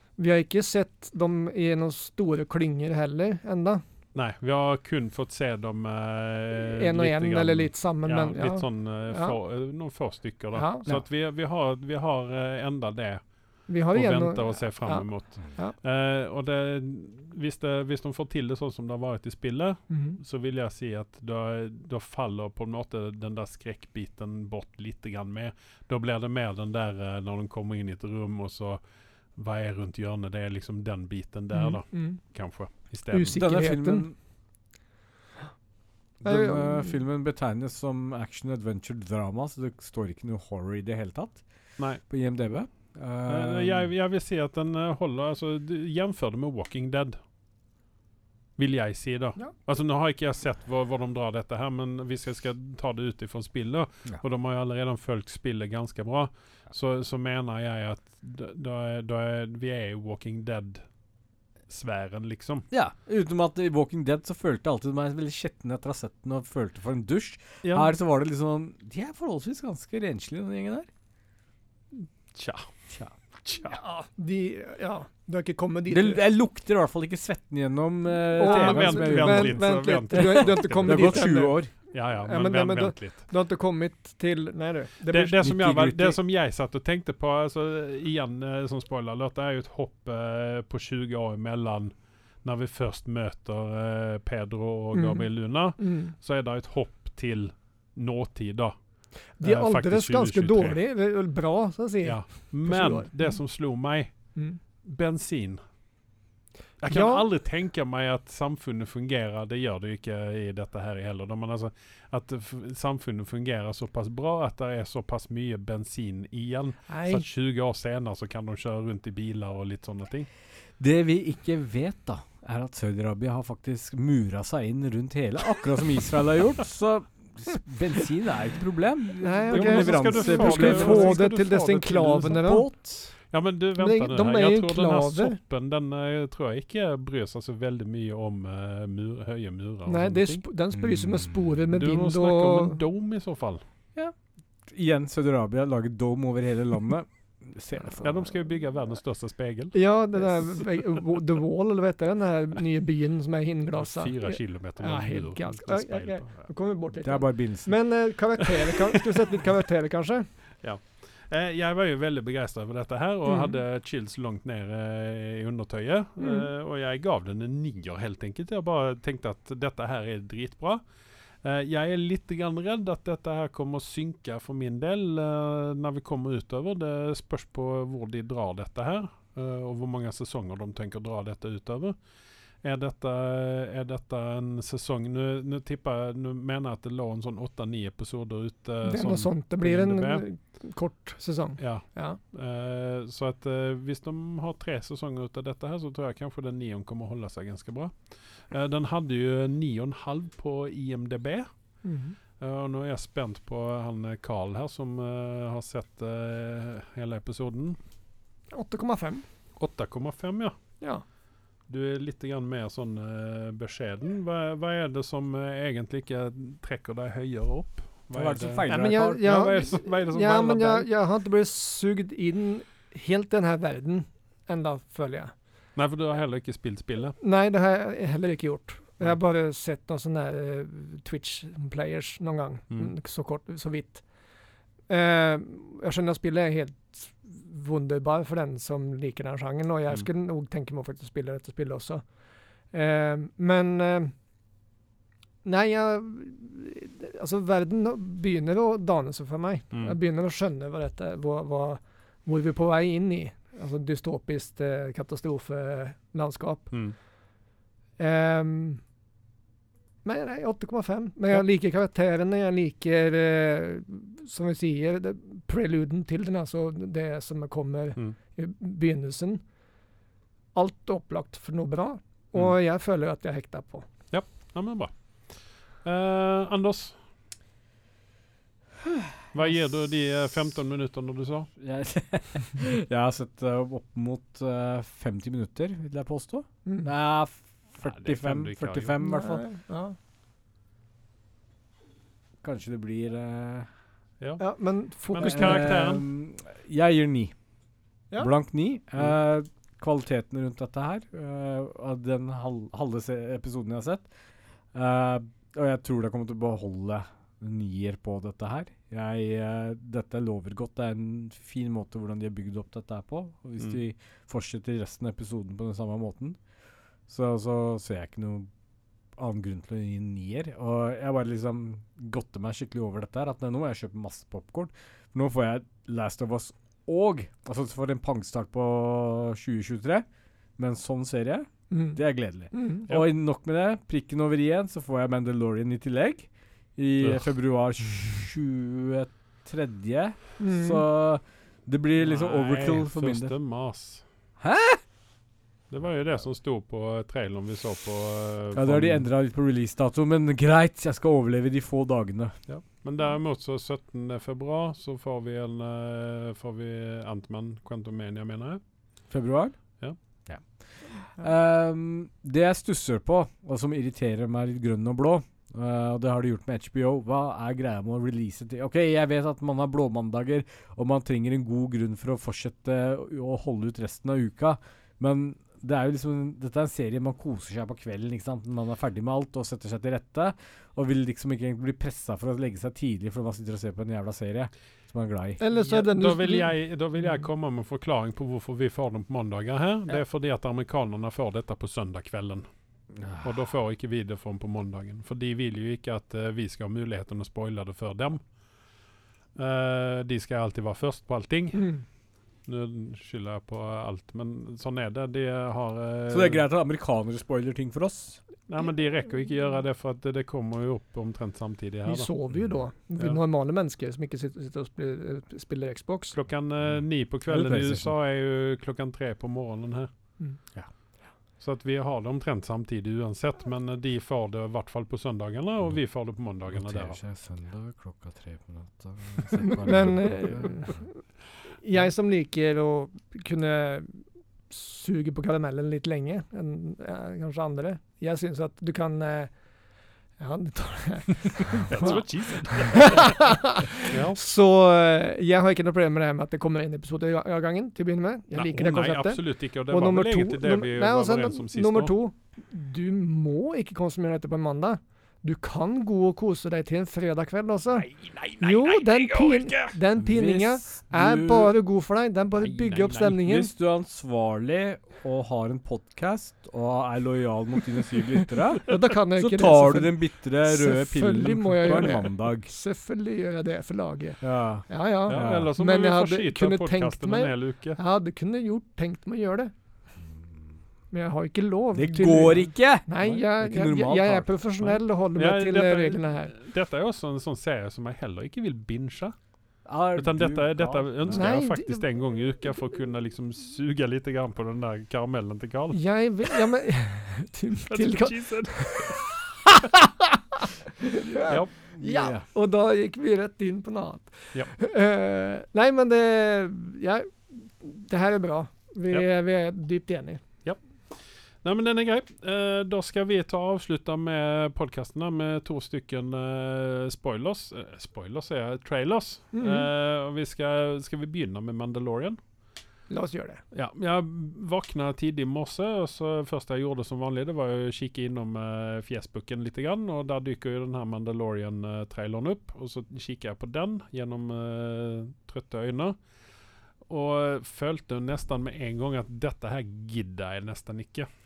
vi har ikke sett dem i noen store klynger heller enda. Nej, vi har kun fått se dem en og en, eller litt sammen. ja, men, sånn uh, få, eh, noen få. Ja. Så att vi, vi har, vi har eh, enda det Vi har og igjen vente og se fram ja. mot. Ja. Uh, og det, hvis, det, hvis de får til det sånn som det har vært i spillet, Mhm. så vil jeg si at da, da faller på en måte den der skrekkbiten bort litt grann mer. Da blir det mer den der uh, når de kommer inn i et rom, og så hva er rundt hjørnet? Det er liksom den biten der, da, Mhm. kanskje. Isteden. Usikker. Denne filmen Denne filmen betegnes som action adventure drama, så det står ikke noe horror i det hele tatt Nei. på IMDb. Uh, jeg, jeg vil si at den eh, holder altså, Jevnfør det med Walking Dead. Vil jeg si, da. Ja. Altså, nå har ikke jeg sett hvor, hvor de drar dette her, men hvis jeg skal ta det ut ifra spillet, Ja. og de har jo allerede fulgt spillet ganske bra, så, så mener jeg at da, da, er, vi er i Walking Dead-sfæren, liksom. Ja, utenom at i Walking Dead så følte jeg alltid meg veldig skjetten etter å ha sett den og følte for en dusj. Her så var det sånn De er forholdsvis ganske renslige, den gjengen der. Tja. Tja. Tja. Ja, de, ja, du har ikke kommet dit. Det, jeg lukter i hvert fall ikke svetten gjennom uh, TV-en. vent, vent vent vent. litt. Du, har- du har ikke Det har gått 20 år. Ja, ja, men, men det- vent, men vent litt. Du har ikke kommet til Nei, du. Det Det, det, som jeg, det som jeg satt og tenkte på, altså, igjen eh, som spoiler det er jo et hopp eh, på 20 år imellom når vi først møter eh, Pedro og Mm. Gabriel Luna, mm. så er det et hopp til nåtid, da. De er aldeles ganske dårlige. eller Bra, så å si. Ja. Men det som slo meg, Mm. bensin. Jeg kan Ja. aldri tenke meg at samfunnet fungerer. Det gjør det ikke i dette her heller. Men altså, at f samfunnet fungerer såpass bra at det er såpass mye bensin igjen. Nei. Så at 20 år senere så kan de kjøre rundt i biler og litt sånne ting. Det vi ikke vet, da, er at Saudi-Arabia har faktisk mura seg inn rundt hele, akkurat som Israel har gjort. Så bensin er ikke et problem. Nei, okay. ok. Men skal du få Skal få det til disse enklavene, da? Ja, men du, vent nå. de- Jeg tror den her soppen, den eh, tror jeg ikke bryr seg så veldig mye om uh, mur, høye murer. Nei, sånne det er ting. sp den spryser med vind og Du må snakke om en dome i så fall. Igjen, Saudi-Arabia lager dome over hele landet. Ser det for Ja, de skal jo bygge verdens største största spegel. Ja, det der The Wall, eller hva heter den der nye byen som er innglasa? Fyra kilometer Ja, med helt ganske. Ja, speil ja. Nå kommer vi bort litt. Det er bare begynnelsen. Men uh, karakterer, kan, skal vi sette litt karakterer, kanskje? Eh, jeg var jo veldig begeistra över dette her, og Mm. hadde chills langt ned eh, i undertøyet. Mm. Eh, og jeg gav den en nier helt enkelt. Jeg bare tenkte at dette her er dritbra. Eh, er litt lite grann dette att detta här kommer å synke for min del når när vi kommer utover. Det spørs på hvor de drar dette her, og hvor mange många säsonger de å dra dette utover. Er dette, er dette, en sesong nu, mener jeg at nu det lå en sånn 8-9 episoder ute. det er noe sånt. Det blir en eh, kort sesong. Ja, Ja. Uh, så at, uh, hvis de har tre sesonger ut av dette her, så tror jeg kanskje den nion kommer hålla seg ganske bra. Eh, den hadde jo nio och en halv på IMDB. Mm -hmm. uh, og nå er jeg spent på han eh, Carl her, som har sett hele hela episoden. 8,5. 8,5 ja. Ja. Du er litt grann mer sånn beskjeden. Hva, vad är det som egentlig ikke trekker deg høyere opp? Hva er det som Ja, feiler men deg, jeg, Carl? jeg, Ja, vad är det som, är det som ja, men jeg, jeg har ikke blitt sugd inn helt denne verden enda, føler jeg. Nej, for du har heller ikke spilt spillet. Nei, det har jeg heller ikke gjort. Jeg har bare sett noen sånne der, eh, Twitch-players noen gang. Mm. Så kort, så vidt. Uh, jeg skjønner at spillet er helt wunderbar for den som liker den sjangen, og jeg Mm. skulle nok tenke meg å faktisk spille dette spillet også. Uh, men Nei, jeg Altså, verden begynner å dane seg for meg. Mm. Jeg begynner å skjønne hva dette, hva, hva, hvor vi er på vei inn i. Altså dystopisk eh, katastrofelandskap. Mm. Um, men nei, 8,5. Men jeg liker karakterene. Jeg liker, eh, som vi sier, det, preluden til den, altså det som kommer Mm. i begynnelsen. Alt er opplagt for noe bra, og jeg føler at jeg hekta på. Ja, men bra. Eh, Anders? Vad gir du de eh, 15 minuttene du sa? Jeg, har sett eh, opp mot eh, 50 minutter, vil jeg påstå. Mm. Nei, Nei, det er fem 45, du 45 i hvert fall. Ja. Kanskje det blir uh, Ja. ja, men fokus Men karakteren? eh, jeg gir ni. Ja. Blank ni. Uh, kvaliteten rundt dette her, eh, av den halve episoden jeg har sett eh, Og jeg tror det kommer til å beholde nier på dette her. Jeg, eh, dette lover godt. Det er en fin måte hvordan de har bygd opp dette her på. Og hvis Mm. de fortsetter resten av episoden på den samme måten, så, så ser jeg ikke noen annen grunn til å gi nier. Og jeg bare liksom godter meg skikkelig over dette her. At nå må jeg kjøpe masse popkorn. For nå får jeg Last of Us og Altså for en pangstart på 2023 med en sånn serie. mm. Det er gledelig. Mm. Ja. Og nok med det. Prikken over i-en, så får jeg Mandalorian i tillegg. I Ugh. februar 23. Mm. Så det blir liksom overkill for min del. första mars. Hæ? Det var jo det som sto på trailern vi så på. Uh, Ja, det har de endra litt på releasedato, men greit, jeg skal overleve de få dagene. Ja. Men derimot, så 17 februar så får vi en uh, får vi Ant-Man Quantumania mener jeg. Februar? Ja. ja. Um, det jeg stusser på, og som irriterer meg litt grønn og blå, eh, og det har de gjort med HBO, hva er greia med å release til OK, jeg vet at man har blåmandager, og man trenger en god grunn for å fortsette å holde ut resten av uka, men det er jo liksom, dette er en serie man koser seg på kvelden. ikke sant? Man er ferdig med alt og setter seg til rette. Og vil liksom ikke egentlig bli pressa for å legge seg tidlig fordi man sitter og ser på en jævla serie som man er glad i. Eller så er den ja, da, vil jeg, da vil jeg komme med en forklaring på hvorfor vi får dem på mandager her. Det er fordi at amerikanerne får dette på söndagskvällen. Och da får ikke vi det från på måndagen. For de vil jo ikke at eh, vi skal ha muligheten å spoile det for dem. Uh, de skal alltid være først på allting. Mm. Nå skylder jeg på alt, men sånn er det. De har uh, Så det er greit at amerikanere spoiler ting for oss? Nei, men de rekker jo ikke gjøre det, for at det, det kommer jo opp omtrent samtidig her. Vi da. sover jo da. Vi Ja. normale mennesker som ikke sitter, sitter og spiller, spiller Xbox. Klokken eh, ni på kvelden i USA er jo klokken tre på morgenen her. Mm. Ja. Så at vi har det omtrent samtidig uansett, men eh, de får det i hvert fall på søndagene, og vi får det på mandagene. Noterer der. seg søndag klokka tre på natta. Men eh, jeg som liker å kunne suge på karamellen litt lenge enn eh, kanskje andre, jeg syns at du kan eh, Ja, det ja. Så eh, jeg har ikke noe problem med det her med at det kommer en episode av gangen, til å begynne med. Jeg Nei, liker det nei, konseptet. absolutt ikke. Og det Og var nummer vel egentlig det vi nei, var overens om sist Nummer to, du må ikke konsumere dette på en mandag. Du kan gå og kose deg til en fredag kveld også. Nei, nei, nei, jo, nei, den, pin, ikke! den pininga er bare god for deg. Den bare bygger opp stemningen. Hvis du er ansvarlig og har en podkast og er lojal mot dine syv lyttere, jeg så tar du den bitre røde pillen på en mandag. Selvfølgelig gjør jeg det for laget. Ja. Ja, ja. Ja, Men jeg hadde kunne tenkt meg- Jeg hadde kunne gjort, tenkt meg å gjøre det. Men jeg har ikke lov Det til går ikke! Nei, jeg, ikke jeg, jeg, normalt, jeg er profesjonell og holder meg til dette- reglene her. Dette er jo også en sånn serie som jeg heller ikke vil binge. Er Utan du dette, dette ønsker Nei, jeg det- faktisk en gang i uka for å kunne liksom suge litt grann på den der karamellen til Carl. Jeg vil Ja, men til, til, ja. Ja, og da gikk vi rett inn på noe annet. Ja. Uh, nei, men det ja, Det her er bra. Vi, Ja. vi er dypt enige. Nei, men den er grei. Eh, da skal vi ta og avslutte med podkastene med to stykken eh, spoilers. Eh, spoilers er trailers. Eh, og vi skal, skal vi begynne med Mandalorian? La oss gjøre det. Ja, jeg våkna tidlig i morse, og så første jeg gjorde som vanlig, det var å kikke innom uh, Fjesbooken litt, grann, og der dukker jo den her Mandalorian-traileren opp. Og så kikker jeg på den gjennom eh, trøtte øyne, og følte nesten med en gang at dette her gidder jeg nesten ikke.